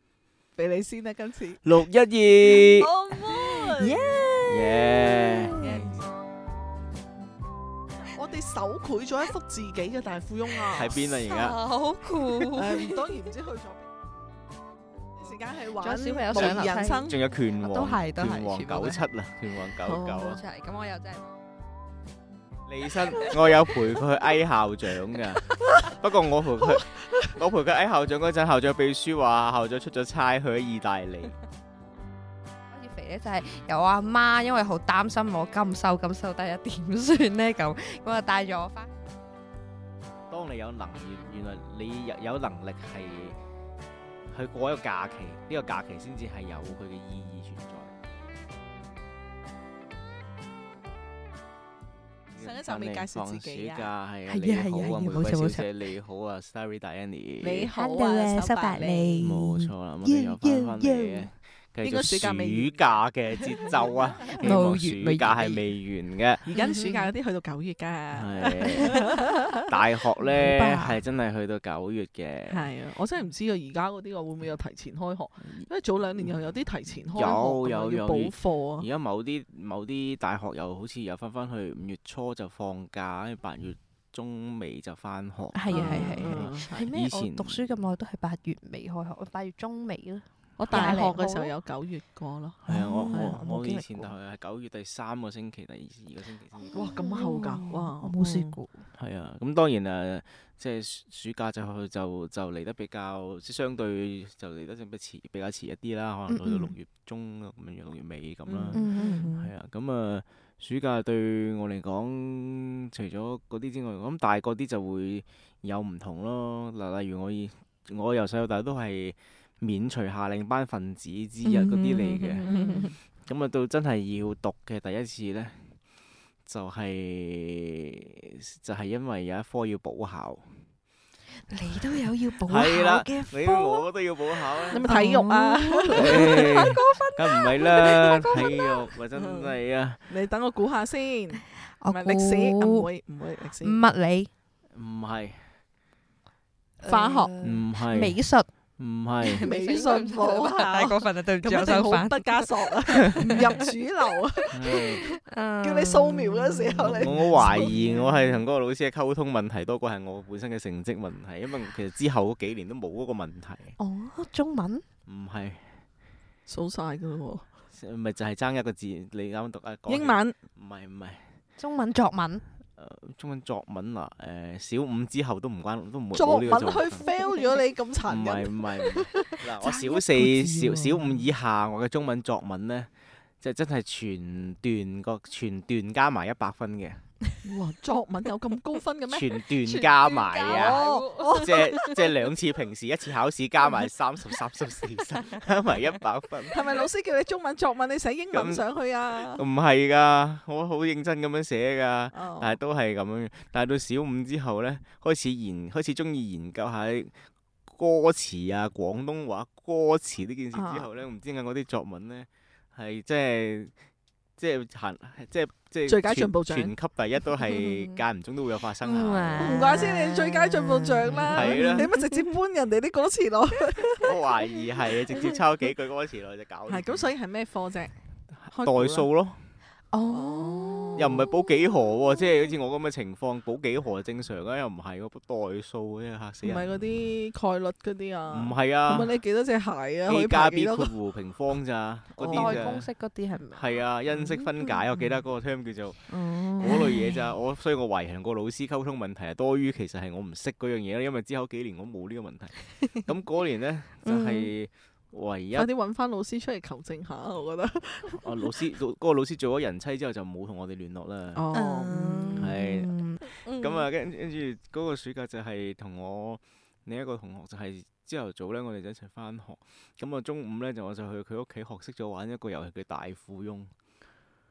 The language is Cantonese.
俾你先啦，今次。六一二，澳門，耶！耶！我哋手繪咗一幅自己嘅大富翁啊！喺邊啊？好酷，誒，當然唔知去咗邊。時間係玩仲有小朋友上樓梯無人而家生，仲有拳都係王，都係拳王全部都九係七啦，拳王九九啊！咁我又真係李生，我有陪佢去嗌校 長噶，不過我陪佢，我陪佢嗌校長嗰陣，校長秘書話校長出咗差去咗意大利，開始肥咧，就係由我阿媽，因為好擔心我咁瘦咁瘦低一點算咧咁，咁啊帶咗我翻。當你有能力，原來你有有能力係去過一個假期，呢、個假期先至係有佢嘅意義存在。上一集未介紹自己啊放暑假係啊，係啊你係啊係好啊，啊冇玫錯瑰小冇錯姐你好啊，Starry Diana，你好 Hello 啊，收收白白你。你啊冇錯啦，我哋又翻返嚟嘅，繼呢個暑假未完續暑假嘅節奏 啊！希望暑假係未完嘅。而家暑假嗰啲去到九月㗎，係大學明咧白係真係去到九月嘅，係啊！我真係唔知啊，而家嗰啲我會唔會有提前開學？因為早兩年又有啲提前開學有㗎嘛，有有要補課啊哦而。家某啲某啲大學又好似又翻翻去五月初就放假，跟住八月中尾就翻學。係啊係係係嗯嗯係咩以？我前讀書咁耐都係八月尾開學，我八月中尾啦。我大學嘅時候有九月 過咯。係啊，我哦我我冇我經歷以前過哦大學係九月第三個星期，第二二個星期先至哇，咁厚㗎！哇，我冇試過。係啊，咁當然誒，即係暑暑假就去就就嚟得比較，即係相對就嚟得比遲比較遲一啲啦，可能去到嗯嗯六月中咁樣，六月尾咁啦。嗯嗯係啊，咁啊，暑假對我嚟講，除咗嗰啲之外，咁大個啲就會有唔同咯。嗱，例如我以我由細到大都係免除夏令班分子之一嗰啲嚟嘅。嗯咁啊，到真係要讀嘅第一次呢，就係、就係、因為有一科要補考，你都有要補係啦考嘅你科，我都要補考你 咧，咪體育啊！唉梗唔係啦，體育咪真係啊，你等我估下先，唔我係歷史，唔估會唔會歷史，物理、唔係化學、唔美係術。唔係，美 術冇考太過分啦，對唔住，咁我一定收好反。畢加索啊，唔 入主流啊！叫係叫你掃描嗰時候你我我懷疑我係同嗰個老師嘅溝通問題多過係我本身嘅成績問題，因為其實之後嗰幾年都冇嗰個問題，哦，中文唔係數晒噶咯咪就係爭一個字，你啱啱讀啊講喎，起英文唔係唔係。中文作文，誒中文作文啊，誒、小五之後都唔關，都唔會作冇文呢去個作文。 fail 咗你咁唔殘係忍，唔係，唔係嗱我爭一小個四字小喎小五以下，我嘅中文作文咧，就真係全段個全段加埋一百分嘅，哇！作文有咁高分嘅咩？全 段加埋 à. 啊！哦，即係即係兩次平時一次考試加嗯埋三十三十四十，加埋一百分。係咪老師叫你中文作文你寫英文上去啊？唔係㗎，我好認真咁樣寫㗎。哦但係都係咁樣。但係到小五之後呢，開始研開始中意研究下啲歌詞啊、廣東話歌詞呢件事之後啊呢，唔、知點解我啲作文呢係即係即係行即係即係最佳全進步獎全級第一都 係間唔中都會有發生下。唔怪之你最佳進步獎啦，係啦你咪直接搬人哋啲歌詞落去。我懷疑係直接抄幾句歌詞落去就搞掂。係咁，所以係咩科啫？代數咯，哦，又唔係補幾何喎、即係好似我咁嘅情況，補幾何正常啊，又唔係喎，補代數真係嚇死唔係人。嗰啲概率嗰啲啊？唔係啊，咁你幾多隻鞋啊？可 A 以加排 B 幾多括個？哦弧平方咋，嗰啲代公咋，式嗰啲係咪？係啊，嗯因式分解，我記得嗰個 term 叫做哦嗰類嘢咋，我所以我懷疑同個老師溝通問題係多於其實係我唔識嗰樣嘢啦，因為之後幾年我冇呢個問 題。咁嗰年呢，就嗯係唯一快啊啲揾翻老師出嚟求證下，我覺得。老師，嗰個老師做咗人妻之後就冇同我哋聯絡啦。À. 嗯係哦嗯咁啊，跟跟住嗰個暑假就係同我另一個同學就係朝頭早呢，我哋就一齊返學。哦咁啊，中午呢，就我就去佢屋企學識咗玩一個遊戲叫大富翁。